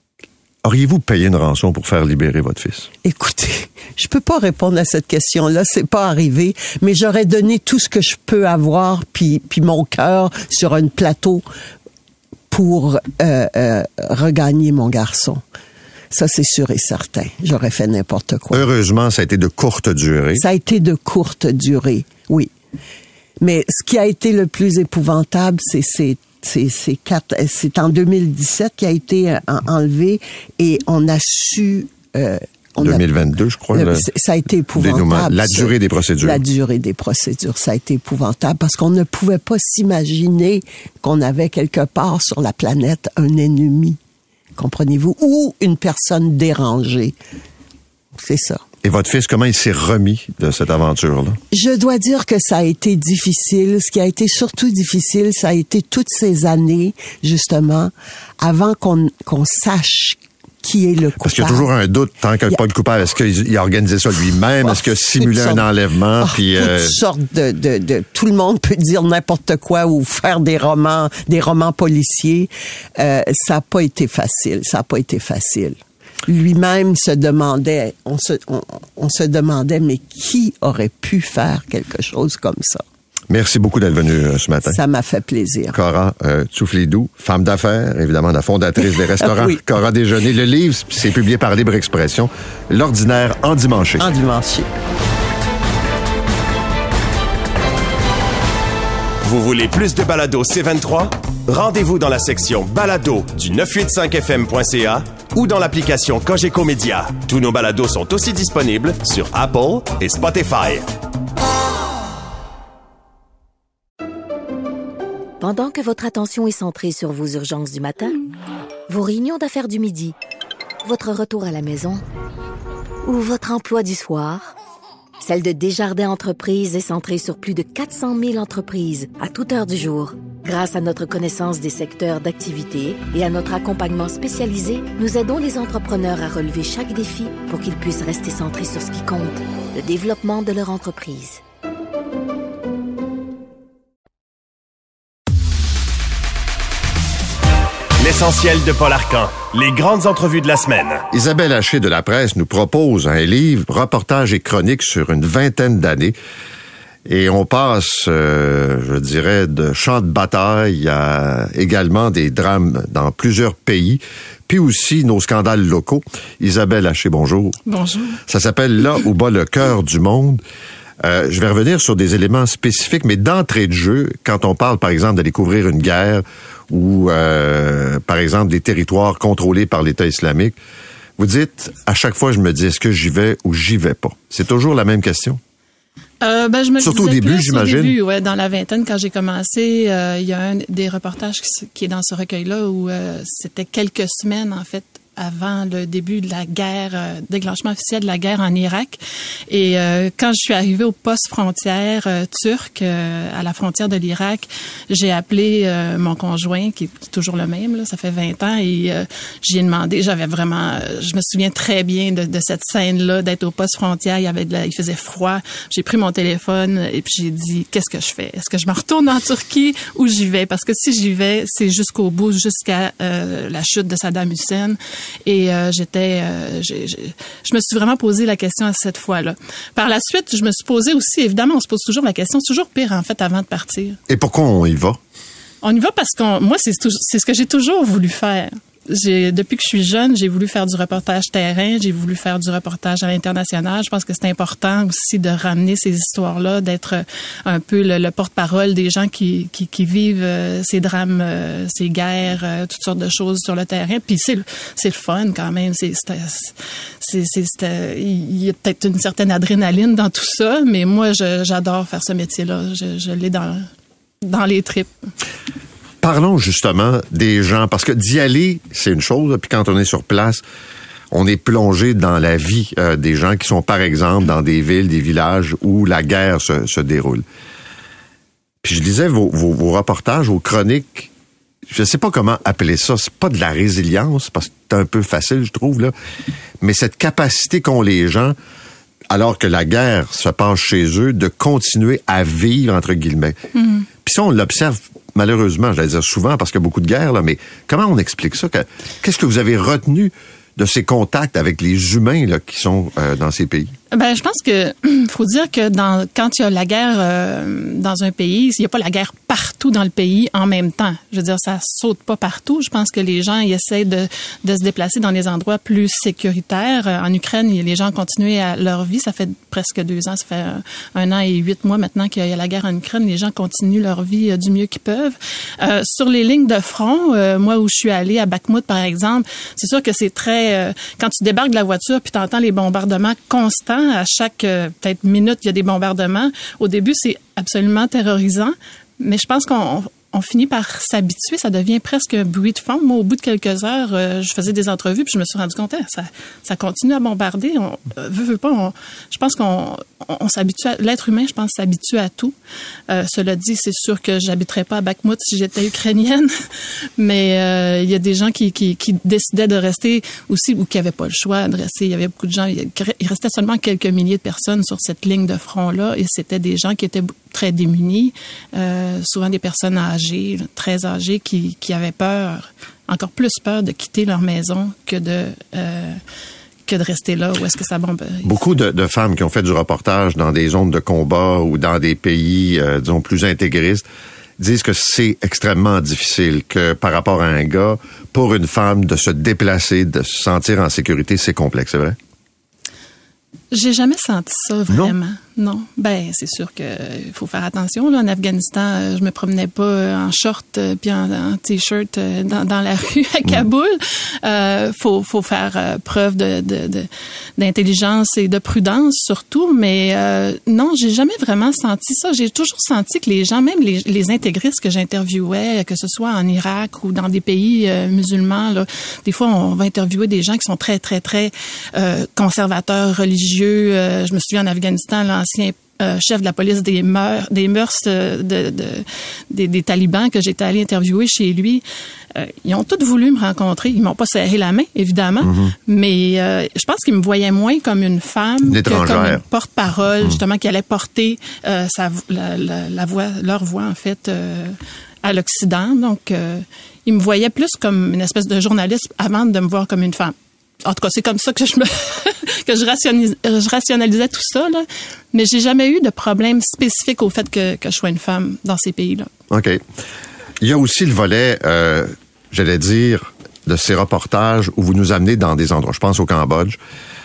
Auriez-vous payé une rançon pour faire libérer votre fils? Écoutez, je peux pas répondre à cette question-là, c'est pas arrivé, mais j'aurais donné tout ce que je peux avoir, puis, puis mon cœur sur un plateau pour euh, euh, regagner mon garçon. Ça, c'est sûr et certain. J'aurais fait n'importe quoi. Heureusement, ça a été de courte durée. Ça a été de courte durée, oui. Mais ce qui a été le plus épouvantable, c'est ces c'est c'est quatre c'est en 2017 qui a été euh, enlevé et on a su euh, on 2022, a, je crois. Le, le ça a été épouvantable. La durée des procédures. La durée des procédures, ça a été épouvantable parce qu'on ne pouvait pas s'imaginer qu'on avait quelque part sur la planète un ennemi, comprenez-vous, ou une personne dérangée. C'est ça. Et votre fils, comment il s'est remis de cette aventure-là? Je dois dire que ça a été difficile. Ce qui a été surtout difficile, ça a été toutes ces années, justement, avant qu'on qu'on sache qui est le coupable. Parce qu'il y a toujours un doute tant qu'il n'y a pas de coupable. Est-ce qu'il a organisé ça lui-même? Oh, Est-ce qu'il a simulé un enlèvement? Oh, puis, toutes euh... sortes de, de, de, Tout le monde peut dire n'importe quoi ou faire des romans, des romans policiers. Euh, ça n'a pas été facile. Ça n'a pas été facile lui-même se demandait, on se, on, on, se demandait, mais qui aurait pu faire quelque chose comme ça? Merci beaucoup d'être venu euh, ce matin. Ça m'a fait plaisir. Cora euh, Tsouflidou, femme d'affaires, évidemment, la fondatrice des restaurants oui. Cora Déjeuner. Le livre, c'est publié par Libre Expression. L'ordinaire en dimanche. En dimanche. Vous voulez plus de balado C23? Rendez-vous dans la section balado du 985fm.ca ou dans l'application Cogeco Média. Tous nos balados sont aussi disponibles sur Apple et Spotify. Pendant que votre attention est centrée sur vos urgences du matin, vos réunions d'affaires du midi, votre retour à la maison ou votre emploi du soir, celle de Desjardins Entreprises est centrée sur plus de 400 000 entreprises à toute heure du jour. Grâce à notre connaissance des secteurs d'activité et à notre accompagnement spécialisé, nous aidons les entrepreneurs à relever chaque défi pour qu'ils puissent rester centrés sur ce qui compte, le développement de leur entreprise. L'essentiel de Paul Arcan, les grandes entrevues de la semaine. Isabelle Haché de la presse nous propose un livre, reportage et chronique sur une vingtaine d'années. Et on passe, euh, je dirais, de champs de bataille à également des drames dans plusieurs pays, puis aussi nos scandales locaux. Isabelle Haché, bonjour. Bonjour. Ça s'appelle Là où bat le cœur du monde. Euh, je vais revenir sur des éléments spécifiques, mais d'entrée de jeu, quand on parle, par exemple, d'aller couvrir une guerre ou, euh, par exemple, des territoires contrôlés par l'État islamique, vous dites, à chaque fois, je me dis, est-ce que j'y vais ou j'y vais pas? C'est toujours la même question? Euh, ben, je me Surtout au début, j'imagine. Au début, ouais, dans la vingtaine, quand j'ai commencé, euh, il y a un des reportages qui, qui est dans ce recueil-là où euh, c'était quelques semaines, en fait, avant le début de la guerre, euh, déclenchement officiel de la guerre en Irak. Et euh, quand je suis arrivée au poste frontière euh, turc à la frontière de l'Irak, j'ai appelé euh, mon conjoint, qui est toujours le même, là, ça fait 20 ans, et euh, j'ai demandé, j'avais vraiment, je me souviens très bien de, de cette scène-là, d'être au poste frontière, il, y avait de la, il faisait froid, j'ai pris mon téléphone et puis j'ai dit, qu'est-ce que je fais? Est-ce que je me retourne en Turquie ou j'y vais? Parce que si j'y vais, c'est jusqu'au bout, jusqu'à euh, la chute de Saddam Hussein. Et euh, j'étais, euh, je me suis vraiment posé la question à cette fois-là. Par la suite, je me suis posé aussi, évidemment, on se pose toujours la question, c'est toujours pire en fait avant de partir. Et pourquoi on y va? On y va parce qu'on, moi, c'est ce que j'ai toujours voulu faire. Depuis que je suis jeune, j'ai voulu faire du reportage terrain, j'ai voulu faire du reportage à l'international. Je pense que c'est important aussi de ramener ces histoires-là, d'être euh, un peu le, le porte-parole des gens qui, qui, qui vivent euh, ces drames, euh, ces guerres, toutes sortes de choses sur le terrain. Puis c'est le, fun quand même. C'est, il y a peut-être une certaine adrénaline dans tout ça, mais moi, j'adore faire ce métier-là. Je, je l'ai dans, dans les tripes. Parlons justement des gens, parce que d'y aller, c'est une chose, puis quand on est sur place, on est plongé dans la vie euh, des gens qui sont, par exemple, dans des villes, des villages où la guerre se, se déroule. Puis je lisais vos, vos, vos reportages, vos chroniques. Je sais pas comment appeler ça. C'est pas de la résilience, parce que c'est un peu facile, je trouve, là. Mais cette capacité qu'ont les gens, alors que la guerre se passe chez eux, de continuer à vivre, entre guillemets. Puis ça, on l'observe malheureusement, j'allais dire souvent parce qu'il y a beaucoup de guerres, là, mais comment on explique ça? Que- Qu'est-ce que vous avez retenu de ces contacts avec les humains qui sont euh, dans ces pays? Ben, je pense que faut dire que dans, quand il y a la guerre euh, dans un pays, il n'y a pas la guerre partout dans le pays en même temps. Je veux dire, ça saute pas partout. Je pense que les gens ils essaient de, de se déplacer dans des endroits plus sécuritaires. Euh, En Ukraine, les gens continuent à leur vie. Ça fait presque deux ans, ça fait un, un an et huit mois maintenant qu'il y a la guerre en Ukraine. Les gens continuent leur vie euh, du mieux qu'ils peuvent. Euh, sur les lignes de front, euh, moi où je suis allée à Bakhmut par exemple, c'est sûr que c'est très euh, quand tu débarques de la voiture puis tu entends les bombardements constants à chaque euh, peut-être minute, il y a des bombardements. Au début, c'est absolument terrorisant, mais je pense qu'on on finit par s'habituer, ça devient presque un bruit de fond. Moi, au bout de quelques heures, euh, je faisais des entrevues, puis je me suis rendu compte, hein, ça, continue à bombarder. On euh, veut, veut pas. je pense qu'on on, s'habitue. L'être humain, je pense, s'habitue à tout. Euh, cela dit, c'est sûr que j'habiterais pas à Bakhmut si j'étais ukrainienne, mais il y a des gens qui, qui, décidaient de rester aussi ou qui n'avaient pas le choix de rester. Il y avait beaucoup de gens. Il restait seulement quelques milliers de personnes sur cette ligne de front là, et c'était des gens qui étaient très démunis, souvent des personnes âgées, très âgées, qui, qui avaient peur, encore plus peur de quitter leur maison que de euh, que de rester là où est-ce que ça bombe. Beaucoup de, de femmes qui ont fait du reportage dans des zones de combat ou dans des pays, euh, disons, plus intégristes, disent que c'est extrêmement difficile, que par rapport à un gars, pour une femme, de se déplacer, de se sentir en sécurité, c'est complexe, c'est vrai? J'ai jamais senti ça vraiment. Non. Ben, c'est sûr que il faut faire attention. Là. En Afghanistan, euh, je me promenais pas euh, en short euh, puis en, en t-shirt euh, dans, dans la rue à Kaboul. Euh, faut, faut faire euh, preuve de, de, de- d'intelligence et de prudence surtout. Mais euh, non, j'ai jamais vraiment senti ça. J'ai toujours senti que les gens, même les, les intégristes que j'interviewais, que ce soit en Irak ou dans des pays euh, musulmans, là, des fois on va interviewer des gens qui sont très très très euh, conservateurs religieux. Euh, je me souviens en Afghanistan, l'ancien euh, chef de la police des mœurs, des mœurs euh, de, de- des, des talibans que j'étais allée interviewer chez lui. Euh, ils ont tous voulu me rencontrer. Ils m'ont pas serré la main, évidemment, mais euh, je pense qu'ils me voyaient moins comme une femme Une que comme une porte-parole, justement, qui allait porter sa, la, la, la voix, leur voix, en fait, à l'Occident. Donc, ils me voyaient plus comme une espèce de journaliste avant de me voir comme une femme. En tout cas, c'est comme ça que je me que je, rationalise- je rationalisais tout ça, là. Mais j'ai jamais eu de problème spécifique au fait que, que je sois une femme dans ces pays-là. OK. Il y a aussi le volet, euh, j'allais dire, de ces reportages où vous nous amenez dans des endroits. Je pense au Cambodge.